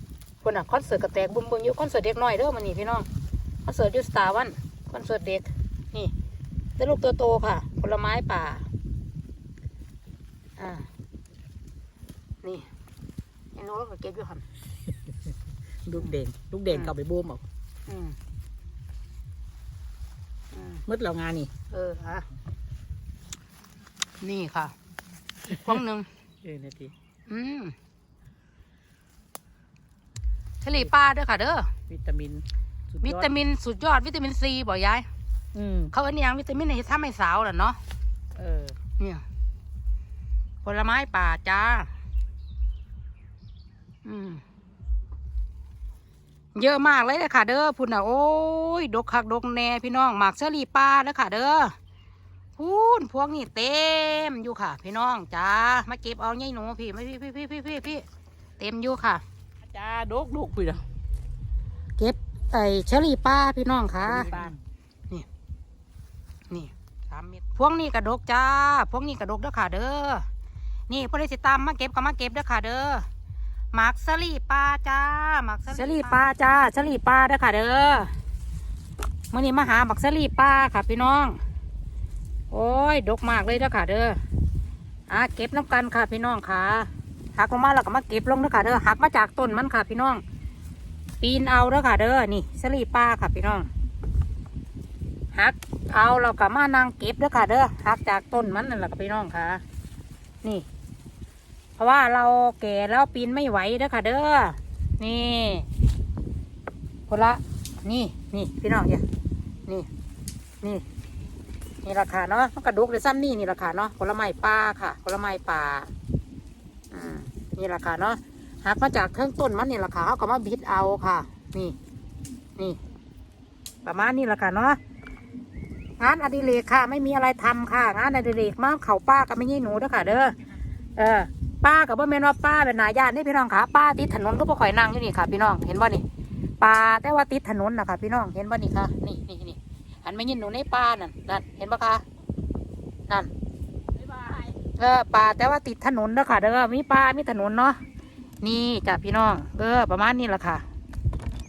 คนอะคอนเสิร์ตกระแตกบุ้มบุมอยู่คอนเสิร์ตเด็กน้อยเด้อมันนี่พี่น้องคอนเสิร์ตอยูสตาร์วันคอนเสิร์ตเด็ก นี่แต่ลูกตัวโตค่ะ ผลไม้ป่า อ่า นี่ไอ้หนูก็เก็บอยู่หัน ลูกเด่นลูกเด่นอืมเก่าไปบูมเอาอืมอืมมืดแล้วงานนี่เออฮะนี่ค่ะอีกพวงหนึ่ง เออนาทีอืมทะเลปลาเด้อค่ะเด้อ วิตามินสุดยอดวิตามินสุดยอดวิตามินซีบอกยาย อืมเขาอันนี้ยังวิตามินในทำให้สาวน่ะเนาะ เออเนี่ย ผลไม้ป่าจ้า อืม เยอะมากเลยนะค่ะ เด้อพุ่นน่ะโอ้ยดกคักดกแน่พี่น้องหมากเชอรี่ปลาเด้อค่ะ เด้อพูนพวกนี้เต็มอยู่ค่ะ พี่น้องจ้ามาเก็บเอาไงหนูพี่ไม่พี่พี่พี่พี่พี่พี่เต็มอยู่ค่ะจ้าดุกดุกพี่เด้อเก็บไอ้เชอรี่ปลาพี่น้องค่ะบ้านนี่สามเม็ดพวกนี้กระดกจ้าพวกนี้กระดกเด้อค่ะ เด้อนี่พวกนี้สิตามมาเก็บก็มาเก็บเด้อค่ะ เด้อ หมักสลีปลาจ้าหมักสลีปลาจ้าสลีปลาเด้อค่ะ เด้อมื่อนี้มาหาหมักสลีปลาค่ะ พี่น้อง โอ้ยดกมากเลยเด้อค่ะ เด้ออะเก็บน้ำกันค่ะ พี่น้องค่ะหักลงมาแล้วก็มาเก็บลงเด้อค่ะเด้อหักมาจากต้นมันค่ะ พี่น้อง ปีนเอาเด้อค่ะ เด้อนี่สลีปลาค่ะ พี่น้องหักเอาเรากลับมานั่งเก็บเด้อค่ะ เด้อหักจากต้นมันนั่นแหละค่ะพี่น้องค่ะ นี่ ราะว่าเราแก่แล้วปีนไม่ไหวเด้อค่ะ เด้อ นี่คนละ นี่ นี่พี่น้องเนี่ยนี่ นี่ นี่ราคาเนาะมันกระดูกเลยซ้ำนี่นี่ราคาเนาะผลไม้ป่าค่ะผลไม้ป่าอ่า นี่ราคาเนาะหักมาจากเครื่องต้นมันนี่ราคาเขาก็มาบิดเอาค่ะ นี่ นี่ ประมาณนี้ราคาเนาะงานอดิเรกค่ะ ไม่มีอะไรทำค่ะ งานอดิเรกมาเขาป้ากับไม่ยี่หนูเด้อค่ะ เด้อ เออ ป้ากับบ่แม่นว่าป้าเป็นนายาตินี่พี่น้องค่ะป้าติดถนนก็บ่ข่อยนั่งอยู่นี่ค่ะ พี่น้องเห็นบ่นี่ป้าแต่ว่าติดถนนนะคะพี่น้องเห็นบ่นี่ค่ะ นี่นี่นี่อันไม่ยินหนูในป้านั่นนั่นเห็นปะคะนั่นเออป้าแต่ว่าติดถนนเด้อค่ะเด้อมีป้ามีถนนเนาะนี่จ้ะพี่น้องเออประมาณนี้แหละค่ะ